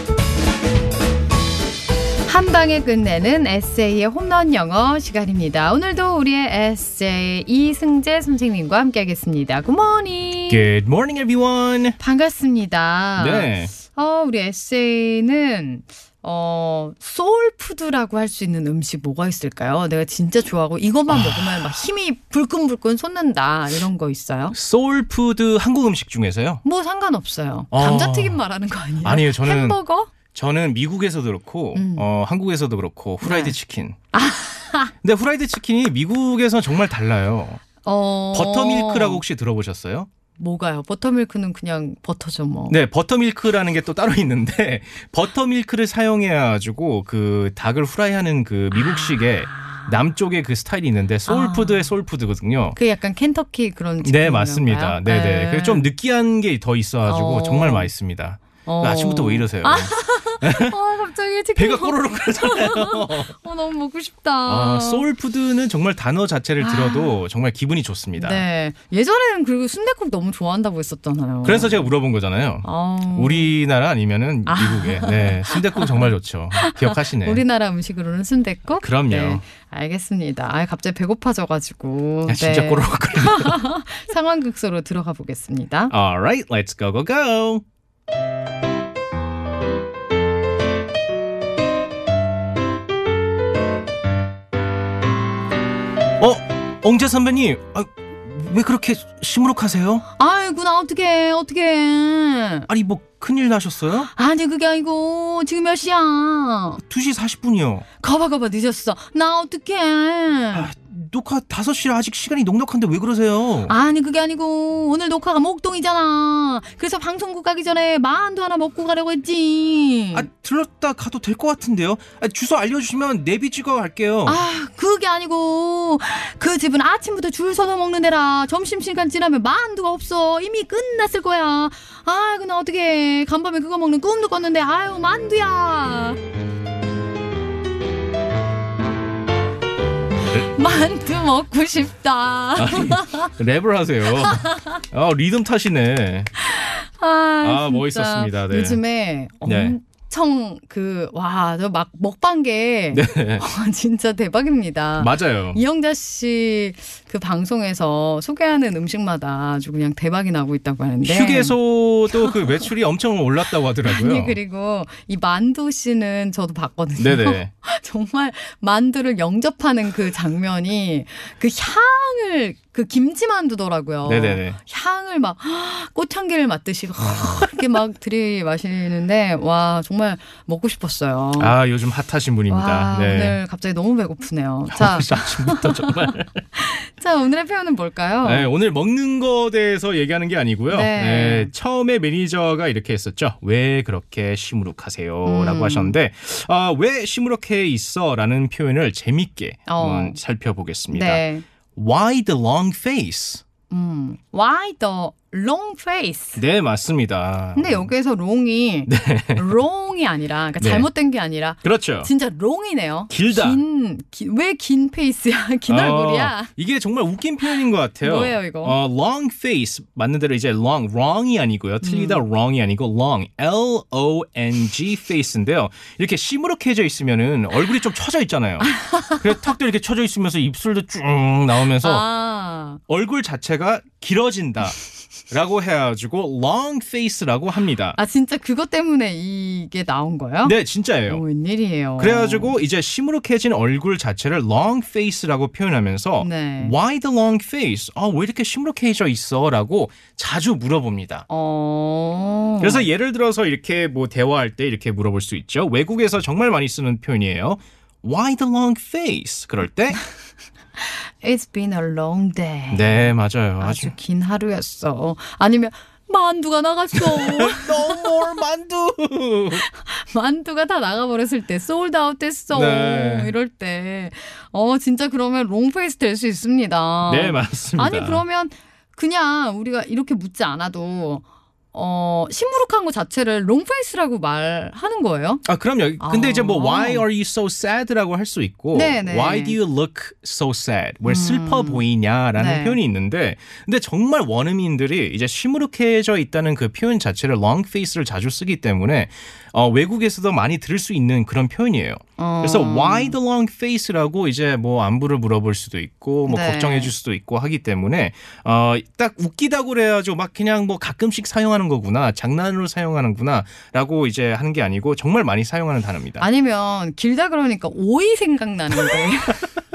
한 방에 끝내는 에세이의 홈런 영어 시간입니다. 오늘도 우리의 에세이 이승재 선생님과 함께하겠습니다. 굿모닝. Good morning, everyone. 반갑습니다. 예. 네. 어, 우리 에세이는 어, 소울푸드라고 할 수 있는 음식 뭐가 있을까요? 내가 진짜 좋아하고 이것만 먹으면 막 힘이 불끈불끈 솟는다 이런 거 있어요? 소울푸드 한국 음식 중에서요. 뭐 상관없어요. 어. 감자튀김 말하는 거 아니에요? 아니에요, 저는- 햄버거? 저는 미국에서도 그렇고 음. 어, 한국에서도 그렇고 후라이드 네. 치킨. 근데 후라이드 치킨이 미국에서 정말 달라요. 어. 버터밀크라고 혹시 들어보셨어요? 뭐가요? 버터밀크는 그냥 버터죠 뭐. 네, 버터밀크라는 게 또 따로 있는데 버터밀크를 사용해 가지고 그 닭을 후라이하는 그 미국식의 아. 남쪽의 그 스타일이 있는데 소울푸드의 소울푸드거든요. 그 약간 켄터키 그런 네, 맞습니다. 네, 네. 그래서 좀 느끼한 게 더 있어 가지고 어. 정말 맛있습니다. 그 아침부터 왜 이러세요? 어, 갑자기 치킨 배가 먹- 꼬르륵 그러잖아요. 어, 너무 먹고 싶다. 아, 소울푸드는 정말 단어 자체를 들어도 정말 기분이 좋습니다. 아. 네. 예전에는 그리고 순대국 너무 좋아한다고 했었잖아요. 그래서 제가 물어본 거잖아요. 어, 우리나라 아니면은 미국에 네, 순대국 정말 좋죠. 기억하시네. 우리나라 음식으로는 순대국. 네. 그럼요. 알겠습니다. 아, 갑자기 배고파져가지고. 아, 진짜 네. 꼬르륵 거리네. 상황극소로 들어가 보겠습니다. All right, let's go go go. 어, 엉재 선배님, 아, 왜 그렇게 시무룩하세요? 아이고 나 어떡해 어떡해. 아니 뭐 큰일 나셨어요? 아니 그게 아니고 지금 몇 시야? 2시 40분이요. 가봐 가봐 늦었어. 나 어떡해. 아, 녹화 5시라 아직 시간이 넉넉한데 왜 그러세요? 아니 그게 아니고 오늘 녹화가 목동이잖아. 그래서 방송국 가기 전에 만두 하나 먹고 가려고 했지. 아, 들렀다 가도 될 것 같은데요. 아, 주소 알려주시면 내비 찍어 갈게요. 아, 그게 아니고 그 집은 아침부터 줄 서서 먹는 데라 점심시간 지나면 만두가 없어 이미 끝났을 거야 아 근데 어떻게 간밤에 그거 먹는 꿈도 꿨는데 아유 만두야 만두 먹고 싶다 랩을 하세요. 아, 리듬 탓이네. 아, 진짜. 멋있었습니다. 네. 요즘에 네. 엄청 그 와 저 막 먹방계 진짜 네. 대박입니다 맞아요. 이영자 씨 그 방송에서 소개하는 음식마다 아주 그냥 대박이 나고 있다고 하는데 휴게소도 그 매출이 엄청 올랐다고 하더라고요. 아니 그리고 이 만두 씨는 저도 봤거든요. 네네. 정말 만두를 영접하는 그 장면이 그 향을 그 김치 만두더라고요. 네네네. 향을 막 꽃향기를 맡듯이 이렇게 막 들이마시는데 와 정말 먹고 싶었어요. 아 요즘 핫하신 분입니다. 와, 네. 아, 오늘 갑자기 너무 배고프네요. 자, 아침부터 정말. 자 오늘의 표현은 뭘까요? 네, 오늘 먹는 거에 대해서 얘기하는 게 아니고요. 어. 네. 네, 처음에 매니저가 이렇게 했었죠. 왜 그렇게 시무룩하세요? 음. 라고 하셨는데, 아, 왜 시무룩해 있어? 라는 표현을 재밌게 어. 한번 살펴보겠습니다. 네. Why the long face? 음, why the long face? 네, 맞습니다. 근데 여기에서 롱이 롱이 아니라 그러니까 음. 네. 잘못된 게 아니라 그렇죠. 진짜 롱이네요. 길다. 긴왜긴 페이스야? 긴 어, 얼굴이야? 이게 정말 웃긴 표현인 것 같아요. 뭐예요, 이거? 어, long face 맞는 대로 이제 long wrong이 아니고요. 틀리다 음. wrong이 아니고 long L O N G face인데요. 이렇게 시무룩해져 있으면은 얼굴이 좀 처져 있잖아요. 그래서 턱도 이렇게 처져 있으면서 입술도 쭉 나오면서 아, 얼굴 자체가 길어진다. 라고 해가지고 long face라고 합니다. 아 진짜 그것 때문에 이게 나온 거예요? 네, 진짜예요. 아. 오, 웬일이에요. 어. 그래가지고 이제 시무룩해진 얼굴 자체를 long face라고 표현하면서 네. why the long face? 아, 왜 이렇게 시무룩해져 있어? 라고 자주 물어봅니다. 어. 그래서 예를 들어서 이렇게 뭐 대화할 때 이렇게 물어볼 수 있죠. 외국에서 정말 많이 쓰는 표현이에요. Why the long face? 그럴 때. it's been a long day. 네, 맞아요. 아주 아주. 긴 하루였어. 아니면 만두가 나갔어. No more 만두! 만두가 다 나가버렸을 때 솔드아웃 됐어 네. 이럴 때어 진짜 그러면 롱페이스 될 수 있습니다 네, 맞습니다. 아니 그러면 그냥 우리가 이렇게 묻지 않아도 어, 시무룩한 거 자체를 롱페이스라고 말하는 거예요? 아 그럼요. 근데 아. 이제 뭐 why are you so sad라고 할 수 있고 네네. why do you look so sad 왜 슬퍼 음. 보이냐라는 네. 표현이 있는데 근데 정말 원어민들이 이제 시무룩해져 있다는 그 표현 자체를 long face를 자주 쓰기 때문에 어, 외국에서도 많이 들을 수 있는 그런 표현이에요. 어. 그래서 why the long face라고 이제 뭐 안부를 물어볼 수도 있고 뭐 네. 걱정해 줄 수도 있고 하기 때문에 어 딱 웃기다고 그래가지고 막 그냥 뭐 가끔씩 사용하는 거구나 장난으로 사용하는구나라고 이제 하는 게 아니고 정말 많이 사용하는 단어입니다. 아니면 길다 그러니까 오이 생각나는데.